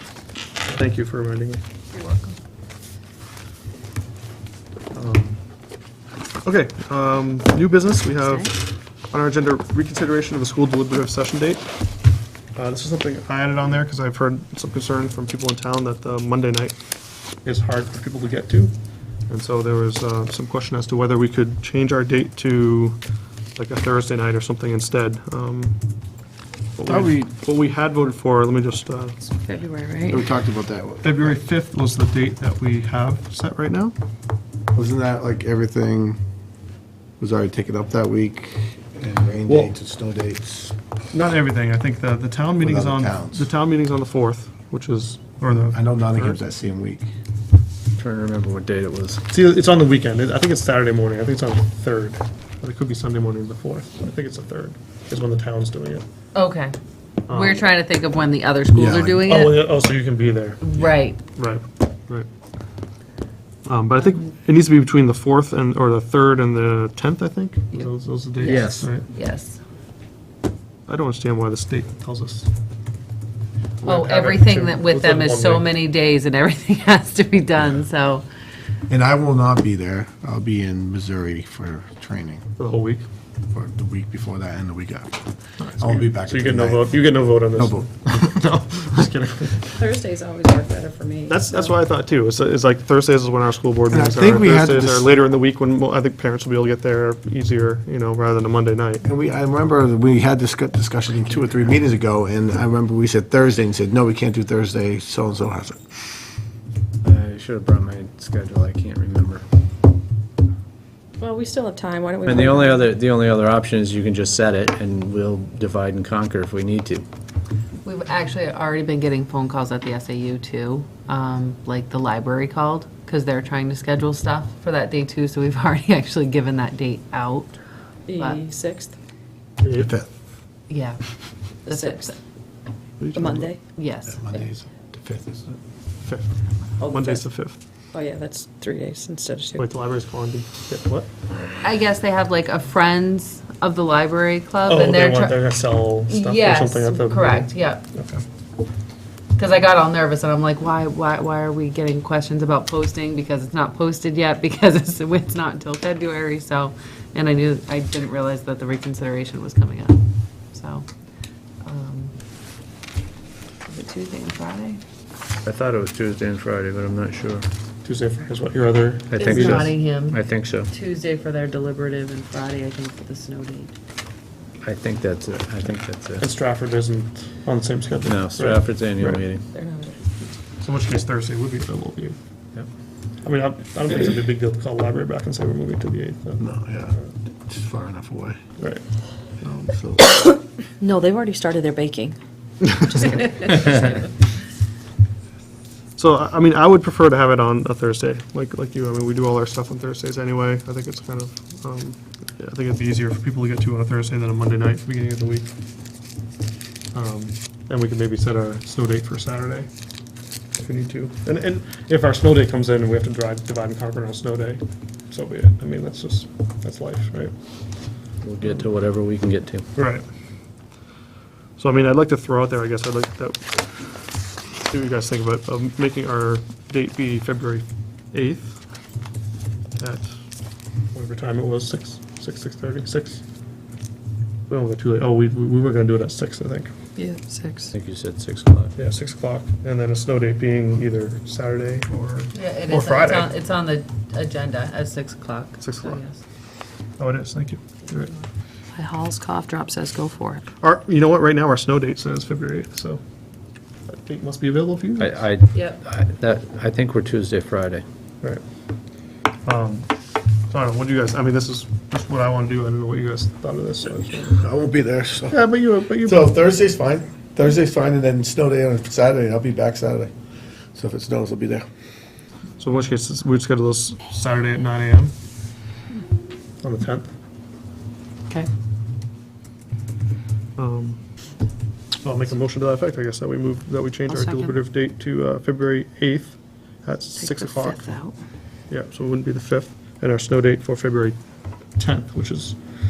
Thank you for reminding me. You're welcome. Um, Okay, um, new business, we have on our agenda reconsideration of a school deliberative session date. Uh, This is something I added on there because I've heard some concern from people in town that the Monday night is hard for people to get to. And so there was uh, some question as to whether we could change our date to like a Thursday night or something instead. Um, Are What we, we- what we had voted for, let me just, uh, It's February, We right? talked about that. February 5th was the date that we have set right now. Wasn't that like everything was already taken up that week? And rain Well- dates and snow dates. Not everything, I think the, the town meeting's other on, towns. the town meeting's on the 4th, which is, or I the, know Nottingham's that same week. Trying to remember what date it was. see, it's on the weekend, I think it's Saturday morning, I think it's on the 3rd, but it could be Sunday morning of the 4th, I think it's the 3rd, is when the town's doing it. Okay. We're trying to think of when the other schools are Yeah, like- doing Oh, it. Um, yeah, oh, so you can be there, Right. right, right. Um, but I think it needs to be between the 4th and, or the 3rd and the 10th, I think, Yeah. those, those are the dates. Yes. right? Yes. I don't understand why the state tells us. Oh, Have it everything to- that with within them is one so week. many days and everything has to be done, so. And I will not be there. I'll be in Missouri for training For the whole week. for the week before that and the week after. I won't be back. So you get until no the vote, you get no vote on this. ninth. No vote. No, just kidding. Thursdays always work better for me. That's, that's what I thought too. It's, it's like Thursdays is when our school board And I meetings are. think we had Thursdays this- are later in the week when, mo- I think parents will be able to get there easier, you know, rather than a Monday night. And we, I remember that we had this good discussion two or three meetings ago, and I remember we said Thursday and said, no, we can't do Thursday, so-and-so has it. I should have brought my schedule, I can't remember. Well, we still have time, why don't we? And the only other, the only other option is you can just set it, and we'll divide and conquer if we need to. We've actually already been getting phone calls at the SAU too, um, like the library called, because they're trying to schedule stuff for that day too, so we've already actually given that date out. The sixth, Fifth. Yeah, the sixth, the Monday. yes. Monday's the fifth, isn't it? Oh, the Monday's the fifth. fifth. Oh, yeah, that's three days instead of two. Wait, the library's calling to get Um, what? I guess they have like a Friends of the Library Club Oh, and they they're. want, they're try- gonna sell stuff or Yes, something at the. correct, yep. Okay. Because I got all nervous and I'm like, why, why, why are we getting questions about posting? Because it's not posted yet, because it's, it's not until February, so. And I knew, I didn't realize that the reconsideration was coming up, so. um, Is it Tuesday and Friday? I thought it was Tuesday and Friday, but I'm not sure. Tuesday, Friday is what your other, I think It's so. I Nottingham, think so. Tuesday for their deliberative and Friday, I think, for the snow date. I think that's it, I think that's and it. Stratford isn't on the same schedule. No, Right. Stratford's annual Right. meeting. They're not- So in which case Thursday would be available to you. Yep. I mean, I I don't think it's gonna be a big deal to call the library back and say we're moving to the eighth. No, yeah, it's far enough away. Right. Oh. um, so- No, they've already started their baking. So, I I mean, I would prefer to have it on a Thursday, like, like you, I mean, we do all our stuff on Thursdays anyway, I think it's kind of, um, yeah, I think it'd be easier for people to get to on a Thursday than a Monday night, beginning of the week. Um, And we could maybe set a snow date for Saturday, if we need to, and, and if our snow day comes in and we have to drive, divide and conquer on a snow day, so be it, I mean, that's just, that's life, right? We'll get to whatever we can get to. Right. So, I mean, I'd like to throw out there, I guess, I'd like that, see what you guys think about um, making our date be February 8th at whatever time it was, 6, 6, 6:30, 6? We don't go too late, oh, we, we were gonna do it at 6, I think, Yeah, I six. think you said 6 o'clock. yeah, 6 o'clock, and then a snow date being either Saturday or, Yeah, it is, Or it's Friday. on, it's on the agenda at six o'clock. Six so o'clock. yes. oh, it is, thank you. You're right. My Hall's cough drop says go for it. Our, you know what, right now, our snow date says February 8th, so that date must be available for you. guys. I, I, Yep. I- that, I think we're Tuesday, Friday. Right. Um, so I don't know, what do you guys, I mean, this is just what I want to do, I don't know what you guys thought of this, so. I just wanna- I won't be there, so. Yeah, but you, but you. So Thursday's fine. Thursday's fine, and then snow day on Saturday, and I'll be back Saturday. So if it snows, I'll be there. So in which case, it's- we'd schedule this Saturday at nine AM on the tenth. Okay. Um, I'll make a motion to that effect, I guess, that we move, that we change I'll our second. deliberative date to, uh, February eighth at Take six the o'clock. fifth uh. out. Yeah, so it wouldn't be the fifth, and our snow date for February tenth, which is